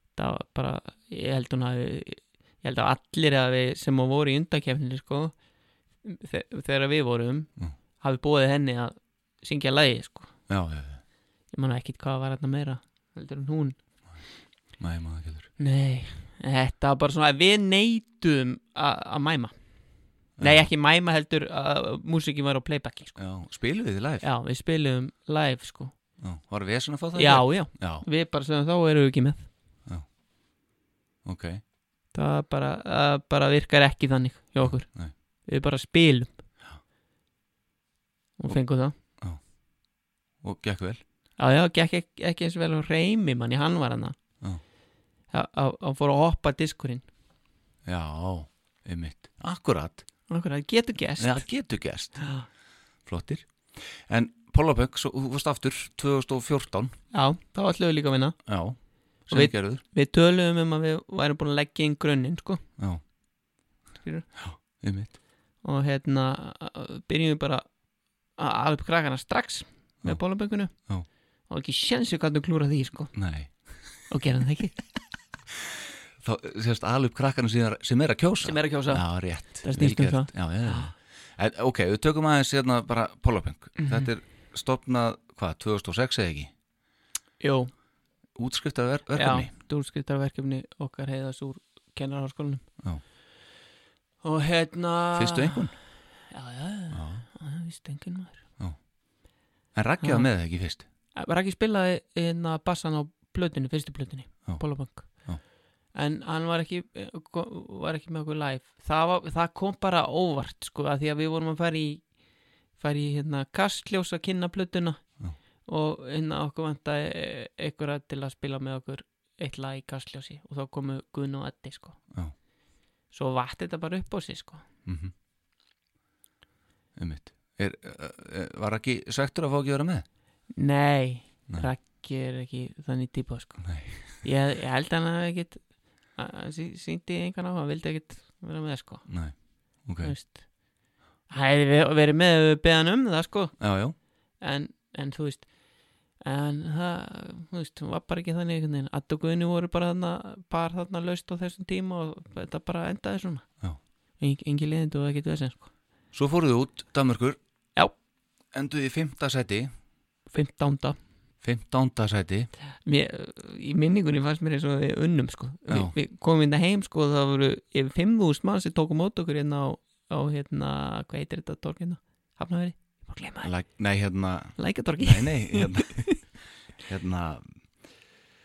Það var bara, ég held hún hafi Ég held að allir að við sem hún voru í undakefninu, sko þe- Þegar við vorum Já. Hafi búið henni að syngja lagið, sko já, já, já, Ég manna ekkit hvað var þarna meira Heldur en hún næ, maður ekki heldur Nei, þetta var bara svona að við neytum að mæma Já. Nei, ekki mæma heldur að músikin var á playbacki sko. já, spiluðu þið live Já, við spilum live sko já. var vesen að fá það Já, í gegn? já, já, við bara sem þá erum við ekki með ok Það bara, það bara virkar ekki þannig hjá okkur Nei. Við bara spilum Og fengum það og gekk vel Já, já, gekk ekki, ekki eins og vel á reymi manni, hann var hann Já. Hann fór að hoppa diskurinn já, einmitt akkurat, Okkur, það getur gest það getur gæst Já, flottir en Pollabögg, svo þú varst aftur 2014, já þá ætlum við líka að vinna já Og sem við- gerður, Við töluðum um að við værum búin að leggja inn grunninn sko já Skilur. já, einmitt, og hérna uh, byrjum við bara að ala upp krakkana strax með Já. bólaböngunu Já. og ekki sjensi hvað þú klúra því sko nei og gera það ekki þá sérst alup krakkanum sem er, sem er að kjósa sem er að kjósa Ah. já, rétt Það snýst um Vel gert. já, já, já. En, ok, við tökum aðeins hérna bara Pollabögg, Mhm. þetta er stopnað hvað, 2006 eða ekki Jú, útskriftað ver já, verkefni dúlskriftarverkefni okkar heiðas úr kennarháskólanum Já. og hérna fyrstu einhvern já, já, já, já. já, fyrstu einhvern maður en Já. rakkið með það ekki fyrst Eh, Raki spilaði hérna bassan á blöðinu, fyrstu blöðinu Já. bólaböng Já. en hann var ekki, eh, var ekki með okkur live það, var, það kom bara óvart sko, að því að við vorum að fara í fara í hérna kastljós að kynna plötuna Já. og hérna okkur vantaði eh, einhverja til að spila með okkur eitt lag í kastljósi og þá komu Gunn og Eddi sko Já. svo vatt þetta bara upp á sig sko mm -hmm. einmitt er, er, var ekki svektur að fá ekki að vera með nei, Nei. Raggi er ekki þannig típa sko Nei. ég, ég held að hann hafi ekkit að síndi einhvern á, hann vildi ekkit vera með sko nei, ok, Þú veist Það hefði ve- verið með ef við beðan um það sko já, já en, en þú veist En það, þú veist, hún var bara ekki þannig einhvern veginn Adda og Guðni voru bara þarna Bara þarna laust á þessum tíma Og þetta bara endaði svona Já. Eng, Engi liðindu og ekkert vesinn sko svo fóruðu út, Danmörkur Já. enduðu í fimmta seti 15. fimmtánda seti Mér, í minningunni fannst mér eins og við unnum sko Vi, Já. Við komum inn að heim sko Það voru yfir 5.000 mann sem tóku mót okkur hérna á, á hérna, hvað heitir þetta torg hérna? Hafnaveri? Ég má gleyma Læk, nei, hérna það Lækatorgi nei, nei, hérna hérna